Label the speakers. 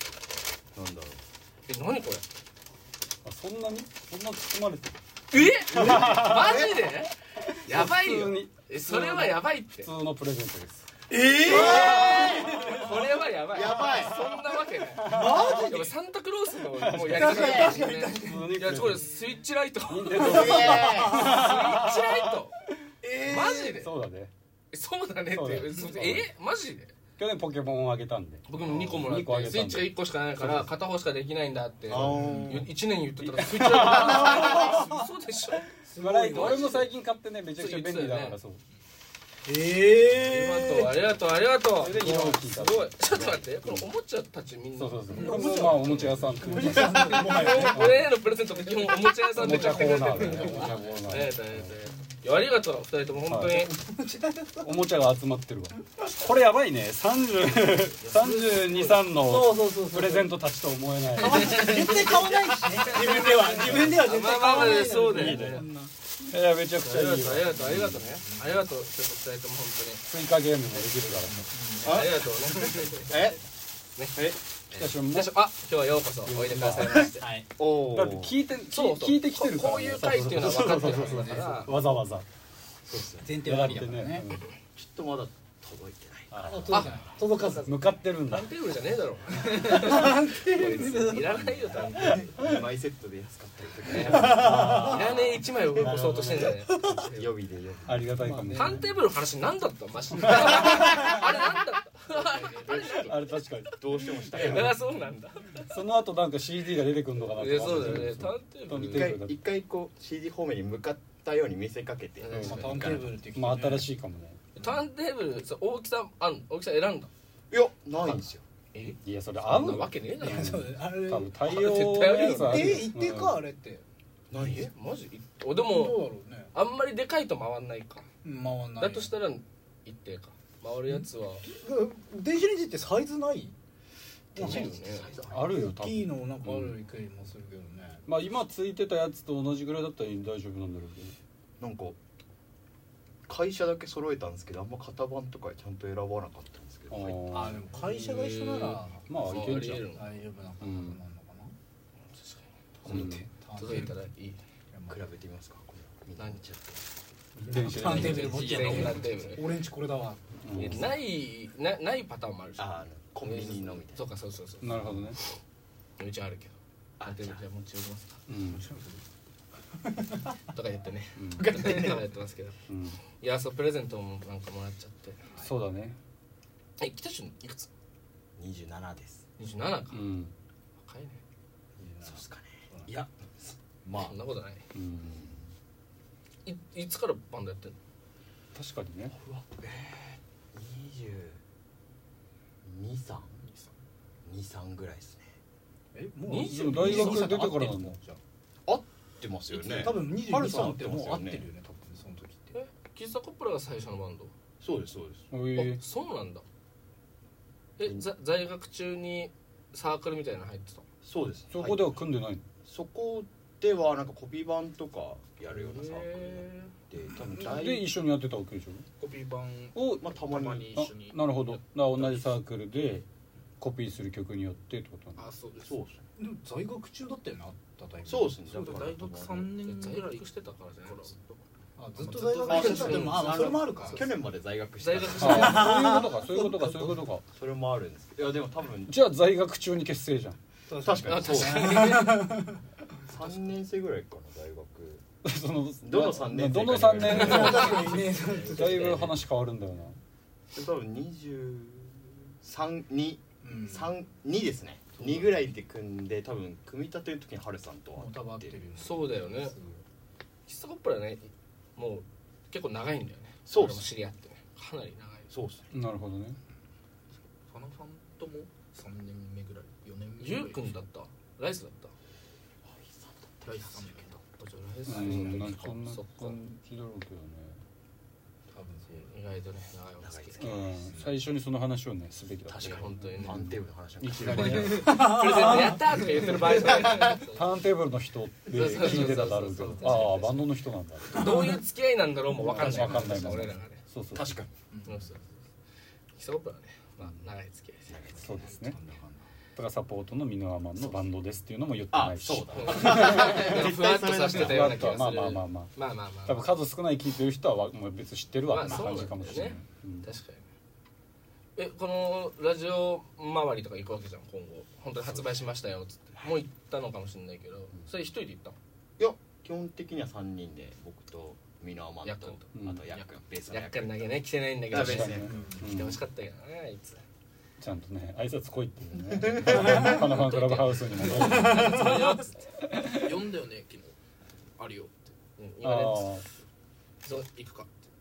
Speaker 1: え何こ
Speaker 2: あそんなにそんな包まれてる
Speaker 1: れえマジでやばい
Speaker 2: 普通
Speaker 1: よ
Speaker 2: に
Speaker 1: えそれはやばいって
Speaker 2: 普
Speaker 1: こ
Speaker 2: 通のプレゼントです
Speaker 1: れはやばい
Speaker 3: やばい
Speaker 1: そんなわけない
Speaker 4: マ
Speaker 1: でもサンタクロースのもうやり方だよね
Speaker 2: 普通に
Speaker 1: いやこれスイッチライトスイッチライトマジで
Speaker 2: そうだね
Speaker 1: そうだね
Speaker 2: そ
Speaker 1: っ
Speaker 2: う
Speaker 1: て
Speaker 2: だ
Speaker 1: え
Speaker 2: よ
Speaker 1: そえマジで
Speaker 2: 去年ポケモンをあげたんで
Speaker 1: 僕も2個もらっ
Speaker 2: 二個あげ
Speaker 1: て
Speaker 2: たん
Speaker 1: ス
Speaker 2: だ
Speaker 1: イッチが1個しかないから片方しかできないんだって
Speaker 3: う
Speaker 1: 1年言ってたらスイッ チライト嘘でしょ
Speaker 2: 素晴らしい俺も最近買ってねめちゃくちゃ便利だからそう
Speaker 4: え
Speaker 1: ありがとうありがとうあ
Speaker 2: そ
Speaker 1: り
Speaker 2: れ
Speaker 1: がと
Speaker 2: で色を聞いうた
Speaker 1: すごいちょっと待ってこのおもちゃたちみん
Speaker 2: そ
Speaker 1: な
Speaker 2: う
Speaker 1: こ
Speaker 2: そうそうこれもまあおもちゃ屋さんっていうか
Speaker 1: れへのプレゼントって基本おもちゃ屋さ
Speaker 2: お
Speaker 1: ん
Speaker 2: も
Speaker 1: で
Speaker 2: ちゃ
Speaker 1: 買っ
Speaker 2: コ
Speaker 1: てくれ
Speaker 2: ー
Speaker 1: てる
Speaker 2: ナーだよねおもちゃコーナ
Speaker 1: あ
Speaker 2: ー
Speaker 1: りがとうありがとういやありがとう二人とも本当に
Speaker 2: おもちゃが集まってるわこれやばいね323の
Speaker 4: うそうそう
Speaker 2: プレゼントたちと思えない
Speaker 4: 絶対買わないしね自分では自分では絶対買わないの
Speaker 1: まあまあま
Speaker 4: に
Speaker 1: あそうだよね
Speaker 4: そんない
Speaker 2: やめちゃく
Speaker 1: あ
Speaker 2: ちゃい
Speaker 1: り
Speaker 2: い
Speaker 1: がとうあ
Speaker 2: わ
Speaker 1: りがとうありがとうねありがとうちょっと二人とも本
Speaker 2: 追加ゲームもできるからさ
Speaker 1: 当にありがとうね
Speaker 3: え
Speaker 2: しかしもうだ
Speaker 1: よいしょあ今日はようこそおいでくださいまして
Speaker 4: はい
Speaker 3: おお
Speaker 2: って聞いて
Speaker 1: そうそう
Speaker 2: 聞いてきてるから
Speaker 1: こういう回っていうのは分かってるはずだから
Speaker 2: わざわざ
Speaker 4: 前提
Speaker 2: やら
Speaker 4: はあ
Speaker 2: れ
Speaker 4: り
Speaker 2: て
Speaker 4: だから
Speaker 2: ね
Speaker 4: ね
Speaker 3: ちょっとまだ届いてない
Speaker 2: あ
Speaker 4: 届かない届かず
Speaker 2: 向かってるんだ
Speaker 1: ターンテーブルじゃねえだろいらないよターンテーブル
Speaker 3: マイセットで安かったりとか
Speaker 1: いらねえ一枚を動かそうとしてんじゃねえ
Speaker 3: 予備で予備
Speaker 2: ありがたいかもね
Speaker 1: ターンテーブルの話何だったのマジ であれ何だ
Speaker 2: あれ確かに
Speaker 3: どうしてもしたい
Speaker 1: ったあそうなんだ
Speaker 2: その後なんか CD が出てくるのかなと
Speaker 1: え
Speaker 2: 思って
Speaker 1: そうだよねターンテーブ
Speaker 3: 一
Speaker 1: ル
Speaker 3: 回一回こう CD 方面に向かったように見せかけて、
Speaker 1: うん
Speaker 3: い
Speaker 4: まあターンテーブルっていう
Speaker 2: まあ新
Speaker 4: い
Speaker 2: しいかもね
Speaker 1: ターンテーブルそう大きさあん大きさ選んだ
Speaker 3: やないんですよ
Speaker 1: え
Speaker 2: いやそれ合
Speaker 1: あん
Speaker 2: う
Speaker 1: な
Speaker 2: わ
Speaker 1: わ
Speaker 2: け
Speaker 1: けねえだろ
Speaker 4: そうあれ
Speaker 2: 多分
Speaker 4: 一
Speaker 2: 対応のやつあるよ
Speaker 4: 定一定かあれって
Speaker 1: えマジおで
Speaker 4: どうだ
Speaker 1: も
Speaker 4: ろうね
Speaker 1: あんまりでかいと回んないか
Speaker 4: うん回んない
Speaker 1: だとしたら一定か回るやつは
Speaker 4: 電子レンジってサイズない
Speaker 1: できるね
Speaker 2: あるよ多
Speaker 4: 大きい
Speaker 2: 分
Speaker 4: のなんかある気もするけどね
Speaker 2: まあ今ついてたやつと同じぐらいだったら大丈夫なんだろうけど
Speaker 3: なんか会社だけ揃えたんですけどあんま型番とかちゃんと選ばなかったんですけど入って
Speaker 4: あでも会社が一緒なら
Speaker 2: まあいけんじゃん
Speaker 1: そうありえる
Speaker 4: 大丈夫なことなんのかな
Speaker 1: 確かに届いた
Speaker 4: ら
Speaker 1: らいい
Speaker 3: 比べてみますかこれ
Speaker 1: 何
Speaker 3: ちゃ
Speaker 2: 電子レンジ
Speaker 4: ターンテーブルこっちやな
Speaker 1: 全員ターンテーブル
Speaker 4: 俺んちこれだわ
Speaker 2: うん
Speaker 1: えないなないパターンもあるじゃん
Speaker 3: ああコンビニのみたい
Speaker 1: そうかそうそうそう
Speaker 2: なるほどね
Speaker 1: うちはあるけどあでもじゃあ持ち寄りますか
Speaker 2: うん
Speaker 1: とか言ってね
Speaker 2: うん
Speaker 1: とかやって ますけど
Speaker 2: うん
Speaker 1: いやそうプレゼントもなんかもらっちゃっ
Speaker 2: そうだね
Speaker 1: てえ北俊いくつ
Speaker 3: な二十七です
Speaker 1: 27か若
Speaker 2: う
Speaker 1: い
Speaker 2: ん
Speaker 1: ね
Speaker 3: そうっすかね
Speaker 1: いや
Speaker 3: まあ
Speaker 1: そんなことない
Speaker 2: うん
Speaker 1: いいつからバンドやってんの
Speaker 2: 確かにね
Speaker 3: 二十二三二三ぐらいですね
Speaker 4: え
Speaker 1: 二
Speaker 2: でも大学出てからなんだ
Speaker 3: 合ってますよね
Speaker 4: 多分二十
Speaker 3: ハル
Speaker 4: 二
Speaker 3: さん
Speaker 4: 歳
Speaker 3: 合って
Speaker 4: って
Speaker 3: ま
Speaker 4: も
Speaker 3: す
Speaker 4: う合
Speaker 3: よ
Speaker 4: ってる
Speaker 3: ね
Speaker 4: よね多分その時って
Speaker 1: え喫茶コップラが最初のバンド
Speaker 3: そうですそうです
Speaker 2: え
Speaker 1: あそうなんだえざ在学中にサークルみたいなの入ってた
Speaker 3: そうです
Speaker 2: そこでは組んでないの
Speaker 3: そこではなんかコピー版とかやるようなサークルになっ
Speaker 1: へ
Speaker 3: て多分
Speaker 2: で
Speaker 3: 大
Speaker 2: 一緒にやってたわけでしょ
Speaker 5: コピー版
Speaker 2: を
Speaker 3: まあた
Speaker 5: た
Speaker 3: ま
Speaker 5: ま
Speaker 3: に
Speaker 5: に一緒に
Speaker 2: あなるほどだから同じサークルでコピーする曲によってってことなんだ
Speaker 5: あそうです
Speaker 3: そうっ
Speaker 4: でも在学中だったよなったタイミング
Speaker 3: そうですね
Speaker 5: そうだ大学三
Speaker 1: え
Speaker 5: 年ぐ
Speaker 1: 在
Speaker 5: らい
Speaker 1: 学してたからじゃない
Speaker 5: ずっと
Speaker 4: あずっと在学
Speaker 3: す
Speaker 4: 中だったでもあまあそれもあるか
Speaker 3: 去年まで在学して
Speaker 1: 在
Speaker 3: た
Speaker 1: 学してた
Speaker 2: あーそういうことかそういうことかそういうことか
Speaker 3: それもあるんですけどいやでも多分
Speaker 2: じゃあ在学中に結成じゃん
Speaker 3: 確
Speaker 1: あ
Speaker 3: かにそう
Speaker 1: 確かに
Speaker 3: 3年生ぐらいかな大学
Speaker 2: その
Speaker 3: どの三年生
Speaker 2: ど
Speaker 3: か
Speaker 2: の三年生か
Speaker 4: 確かにね
Speaker 2: だいぶ話変わるんだよな
Speaker 3: 多分232
Speaker 4: うん
Speaker 3: 三二ですね2ぐらいで組んで多分組み立てる時にハルさんとは
Speaker 4: もたばってる
Speaker 1: そうだよね喫茶コップラねもう結構長いんだよね
Speaker 3: そうっ
Speaker 1: 俺も
Speaker 3: す
Speaker 1: 知り合ってねかなり長い
Speaker 3: そうっすね
Speaker 2: なるほどね
Speaker 5: ファナファンとも3年目ぐらい4年目ぐ
Speaker 1: ゆ
Speaker 5: らいう
Speaker 1: くんだったライスだった
Speaker 5: 大好きだけど
Speaker 1: あじゃあライス
Speaker 2: う
Speaker 1: の
Speaker 2: んなん
Speaker 1: 時
Speaker 2: か
Speaker 1: か
Speaker 2: そんな
Speaker 1: そっか
Speaker 2: 感じだろうけど
Speaker 5: 多分そう
Speaker 1: 意外とね長いお付き合い
Speaker 2: ねうん最初にその話をねすべきだった
Speaker 1: 確かに本当にね
Speaker 3: アンテーブルの話なん
Speaker 2: い
Speaker 3: か
Speaker 2: きなり
Speaker 1: プ
Speaker 2: ね
Speaker 1: レゼントやったーとか言ってる場合じゃない
Speaker 2: ターンテーブルの人で聞いてただろうけどああバンドの人なんだ
Speaker 1: どういう付き合いなんだろうも分かんない
Speaker 2: 分かんない
Speaker 1: 俺らがね
Speaker 2: そうそう
Speaker 3: 確かに
Speaker 1: そうそうそう喫茶コップラねまあ長い付き合いですね
Speaker 2: そうですねとかサポートのミノアマンのバンドですっていうのも言ってな
Speaker 3: あ
Speaker 2: いし
Speaker 3: そうだ
Speaker 1: でもふわっとさせてたような気がする
Speaker 2: まあまあまあまあ
Speaker 1: まあまあまあ
Speaker 2: 多分数少ない聞いてる人はわもう別に知ってるわって
Speaker 1: まあ
Speaker 2: 感じかもしれない
Speaker 1: そう
Speaker 2: うん
Speaker 1: 確かにえこのラジオ周りとか行くわけじゃん今後本当に発売しましたよっつってもう行ったのかもしれないけどそれ一人で行ったの
Speaker 3: いや基本的には3人で僕とミノアマン
Speaker 1: ヤッ
Speaker 3: と
Speaker 1: クンと
Speaker 3: あとヤックンベースのヤ
Speaker 1: やっ
Speaker 3: ッ
Speaker 1: か
Speaker 3: ク
Speaker 1: ん
Speaker 3: ン
Speaker 1: だけね来てないんだけど
Speaker 3: 確か
Speaker 1: 来
Speaker 3: に
Speaker 2: ね
Speaker 1: て
Speaker 2: う
Speaker 1: ほ
Speaker 2: ん
Speaker 1: しかったけどねあいつ
Speaker 2: ちゃんとね挨拶来いっていうねパ ナファンクラブハウスにもねあ
Speaker 1: それよっつって
Speaker 5: 読んだよね昨日あるよって
Speaker 1: うん言われて
Speaker 2: あ
Speaker 1: そう行くかって